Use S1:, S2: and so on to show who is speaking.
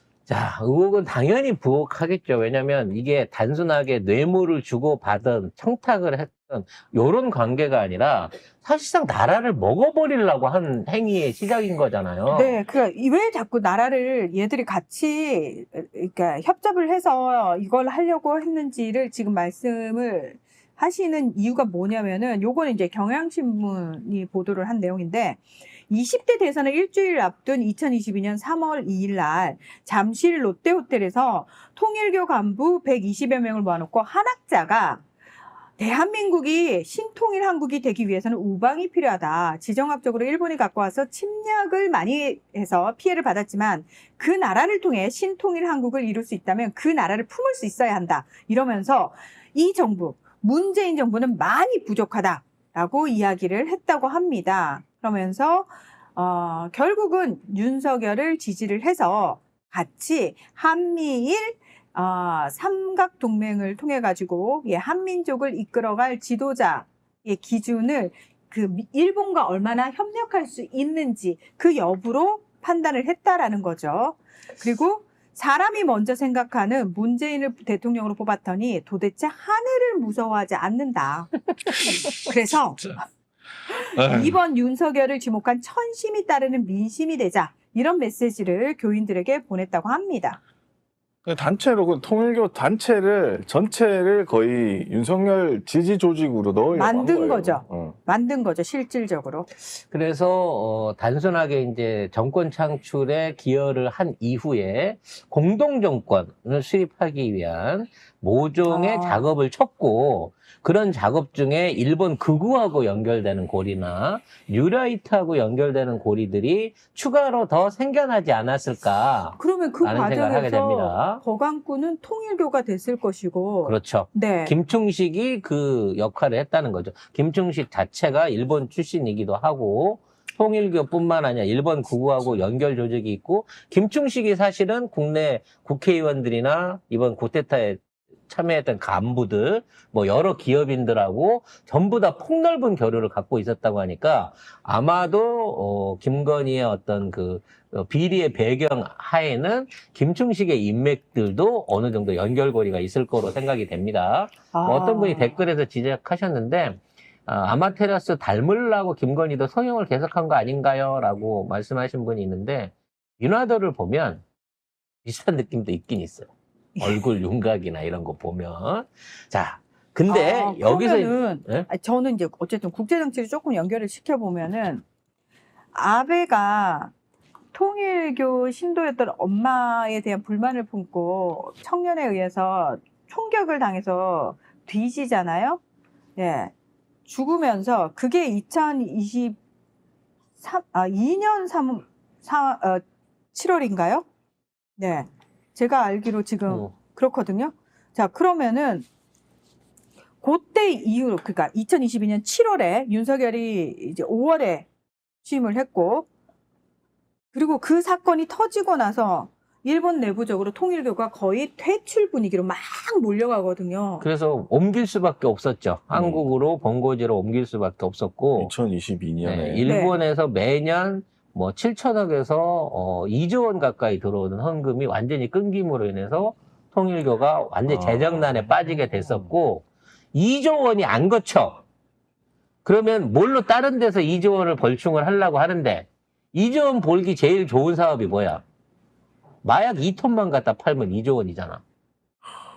S1: 자, 의혹은 당연히 부혹하겠죠. 왜냐면 이게 단순하게 뇌물을 주고 받은 청탁을 했던 요런 관계가 아니라 사실상 나라를 먹어버리려고 한 행위의 시작인 거잖아요.
S2: 네, 그왜 자꾸 나라를 얘들이 같이 그러니까 협잡을 해서 이걸 하려고 했는지를 지금 말씀을 하시는 이유가 뭐냐면은 요거는 이제 경향신문이 보도를 한 내용인데 20대 대선을 일주일 앞둔 2022년 3월 2일 날 잠실 롯데호텔에서 통일교 간부 120여 명을 모아놓고 한 학자가 대한민국이 신통일 한국이 되기 위해서는 우방이 필요하다. 지정학적으로 일본이 갖고 와서 침략을 많이 해서 피해를 받았지만 그 나라를 통해 신통일 한국을 이룰 수 있다면 그 나라를 품을 수 있어야 한다. 이러면서 이 정부, 문재인 정부는 많이 부족하다라고 이야기를 했다고 합니다. 그러면서 어, 결국은 윤석열을 지지를 해서 같이 한미일 어, 삼각 동맹을 통해 가지고 예, 한민족을 이끌어갈 지도자의 기준을 그 미- 일본과 얼마나 협력할 수 있는지 그 여부로 판단을 했다라는 거죠. 그리고 사람이 먼저 생각하는 문재인을 대통령으로 뽑았더니 도대체 하늘을 무서워하지 않는다. 그래서. 이번 윤석열을 지목한 천심이 따르는 민심이 되자 이런 메시지를 교인들에게 보냈다고 합니다.
S3: 그 단체로 그 통일교 단체를 전체를 거의 윤석열 지지 조직으로 넣으려고
S2: 만든. 거죠.
S3: 어.
S2: 만든 거죠, 실질적으로.
S1: 그래서 어, 단순하게 이제 정권 창출에 기여를 한 이후에 공동 정권을 수립하기 위한 모종의
S2: 아.
S1: 작업을 쳤고 그런 작업 중에 일본 극우하고 연결되는 고리나 뉴라이트하고 연결되는 고리들이 추가로 더 생겨나지 않았을까?
S2: 그러면 그 과정에서
S1: 됩니다.
S2: 거강꾼은 통일교가 됐을 것이고,
S1: 그렇죠.
S2: 네,
S1: 김충식이 그 역할을 했다는 거죠. 김충식 자체가 일본 출신이기도 하고 통일교뿐만 아니라 일본 구구하고 연결 조직이 있고 김충식이 사실은 국내 국회의원들이나 이번 쿠데타에 참여했던 간부들, 뭐 여러 기업인들하고 전부 다 폭넓은 교류를 갖고 있었다고 하니까 아마도 어, 김건희의 어떤 그 어, 비리의 배경 하에는 김충식의 인맥들도 어느 정도 연결고리가 있을 거로 생각이 됩니다.
S2: 아.
S1: 뭐 어떤 분이 댓글에서 지적하셨는데 아, 아마테라스 닮으려고 김건희도 성형을 계속한 거 아닌가요? 라고 말씀하신 분이 있는데 윤화도를 보면 비슷한 느낌도 있긴 있어요. 얼굴 윤곽이나 이런 거 보면 자 근데
S2: 아,
S1: 여기서
S2: 그러면은
S1: 예?
S2: 아니, 저는 이제 어쨌든 국제 정치를 조금 연결을 시켜 보면은 아베가 통일교 신도였던 엄마에 대한 불만을 품고 청년에 의해서 총격을 당해서 뒤지잖아요. 예. 죽으면서 그게 2023, 아, 2년 3, 4, 어, 7월인가요? 네. 제가 알기로 지금
S1: 어,
S2: 그렇거든요. 자, 그러면은 그때 이후로 그러니까 2022년 7월에 윤석열이 이제 5월에 취임을 했고 그리고 그 사건이 터지고 나서 일본 내부적으로 통일교가 거의 퇴출 분위기로 막 몰려가거든요.
S1: 그래서 옮길 수밖에 없었죠.
S3: 음.
S1: 한국으로 본고지로 옮길 수밖에 없었고
S3: 2022년에
S1: 네, 일본에서 매년 뭐 7천억에서 어, 2조 원 가까이 들어오는 헌금이 완전히 끊김으로 인해서 통일교가 완전히
S3: 아.
S1: 재정난에 빠지게 됐었고 2조 원이 안 거쳐. 그러면 뭘로 다른 데서 2조 원을 벌충을 하려고 하는데 2조 원 벌기 제일 좋은 사업이 뭐야? 마약 2톤만 갖다 팔면 2조 원이잖아.